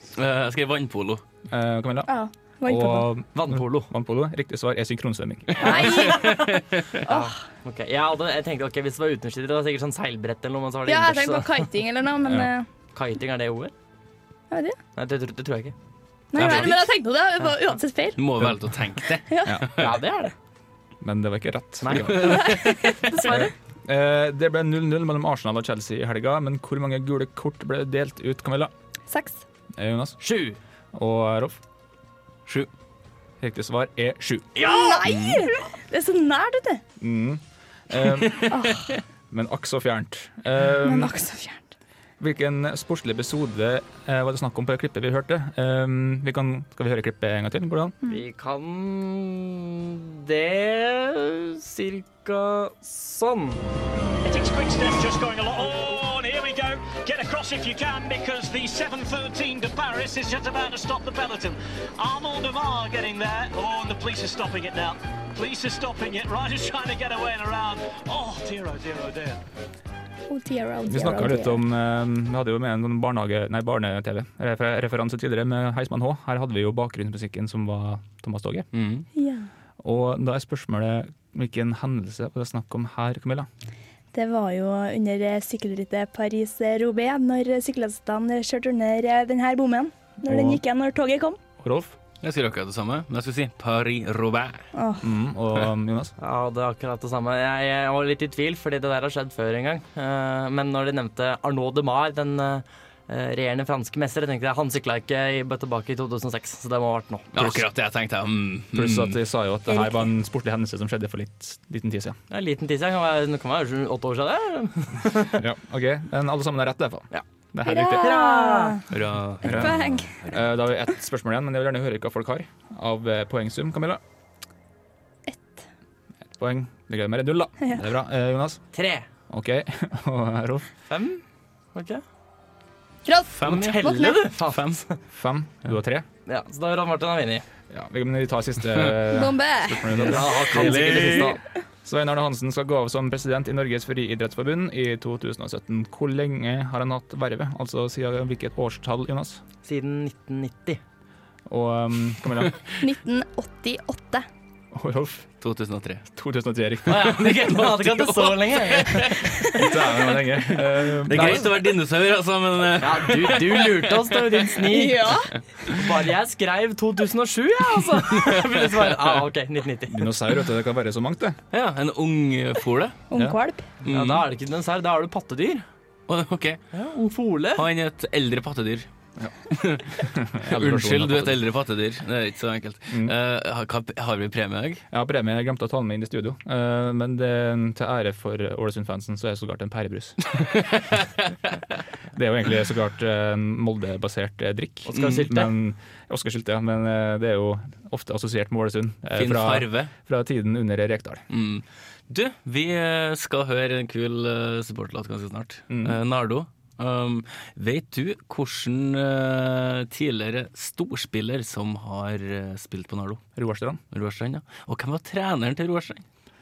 Eh, Jeg skrev vannpolo. Eh, Camilla? Ja. Vannpolo. Og vannpolo. Riktig svar er synkronsvømming. Ok, jeg, hadde, jeg tenkte ok, Hvis det var utenriksskitter, det var sikkert sånn seilbrett eller noe. Men så var det Ja, jeg innendørs, tenkte på så da- kiting eller noe, men Ja. eh, Kiting, er det ordet? jeg vet ikke. Nei, det, tr- det tror jeg ikke. Nei, Ja, nei, bra. men jeg tenkte på det. Det var uansett feil. Må vel til å tenke det. Ja, det er det. Men det var ikke rett. Nei. Dessverre. Eh, Det ble 0-0 mellom Arsenal og Chelsea i helga, men hvor mange gule kort ble delt ut, Camilla? Seks. Eh, Jonas Sju. og eh, Rolf? Sju. Riktig svar er sju. Nei! Det er så nært, vet du. Mm. Eh, men akk så fjernt. Eh, Men akkurat så fjernt. hvilken sportslig episode eh, var det snakk om på det klippet vi hørte? Eh, vi kan, skal vi høre klippet en gang til? Hvordan? Mm. Vi kan det cirka sånn. It takes quick steps, just going a lot on. Here we go. Get across if you can, because the 7.13 to Paris is just about to stop the peloton. Arnold Amar getting there. Oh, and the police are stopping it now. Police are stopping it. Riders trying to get away and around. Oh, dear, oh, dear, oh, dear. Oh, dear, oh, dear, Vi snakka oh, litt dear. om eh, Vi hadde jo med en sånn barnehage, nei, barne-TV refer- referanse tidligere med Heismann H. Her hadde vi jo bakgrunnsmusikken som var Thomas Toge. Mm. ja. Og da er spørsmålet hvilken hendelse var det snakk om her, Camilla? Det var jo under eh, sykkelrittet Paris-Roubais når syklistene kjørte under eh, denne bommen. Når den Og- gikk igjen når toget kom. Og Rolf Jeg skulle akkurat det samme, men jeg skulle si Paris-Robert. Åh, mm, og Jonas. Ja, det er akkurat det samme. Jeg, jeg var litt i tvil, fordi det der har skjedd før en gang. Eh, men når de nevnte Arnaud de Mar, den eh, regjerende franske mester, jeg tenkte jeg han sykla ikke i, tilbake i 2006, så det må ha vært nå. Ja, akkurat det jeg tenkte. Mm. Pluss at de sa jo at det her var en sportlig hendelse som skjedde for litt liten tid siden. Det er en liten tidsjakt. Kan være- det kan være sju- åtte år siden. det. Ja, ok. Men alle sammen har rett, i hvert fall. Ja. Det her er riktig. Hurra! Bra. Et poeng. Eh, Da har vi ett spørsmål igjen, men jeg vil gjerne høre hva folk har av eh, poengsum. Camilla? Ett. Ett poeng. Det gleder meg. Null, da. Ja. Det er bra. Eh, Jonas? Tre. OK. Og Rolf? Fem? Ok. Rolf! Du Fem, må ja. telle, du! Faen. Fem. Fem. Du har tre? Ja, så da har Martin har vunnet. Ja, vi men vi tar siste. eh, Bombe! spørsmål. Ja, han kan sikkert det siste, da. Svein Arne Hansen skal gå av som president i Norges friidrettsforbund i 2017. Hvor lenge har han hatt vervet? Altså siden hvilket årstall, Jonas? Siden 1990. Og um, Camilla? 1988. Og Rolf? 2003. 2010, riktig. Å ja, det gikk- man hadde ikke hatt det så lenge. Dæven, hvor lenge. Eh, Det er greit å være dinosaur, altså, men eh, Ja, du, du lurte oss, da, din snik. Ja! Bare jeg skrev 2007, jeg, altså. Jeg ville svare, ah, ok, 1990. Dinosaur, vet du, det kan være så mangt, det. ja, en ungfole. Ungkvalp. Mm. Ja, da er det ikke dinosaur, da er du pattedyr. Å, OK. Ja, ung fole. Han er et eldre pattedyr. Unnskyld, du er et eldre pattedyr. Det er ikke så enkelt. Mm. Eh, har- hva- har vi premie i dag? Jeg har premie jeg glemte å ta den med inn i studio, Eh, men det, til ære for Ålesund-fansen så er det så klart en pærebrus. det er jo egentlig så klart eh, en Molde-basert eh, drikk. Oskar Mm, Sylte. men- Oskar Sylte, ja. Men eh, det er jo ofte assosiert med Ålesund. eh, Fin fra, farve. fra tiden under Rekdal. Mm. Du, vi eh, skal høre en kul eh, supporterlåt ganske snart. Mm. Eh, Nardo, um, vet du hvordan eh, tidligere storspiller som har eh, spilt på Nardo? Roarstrand. Roar Strand, ja. Og hvem var treneren til Roar Strand?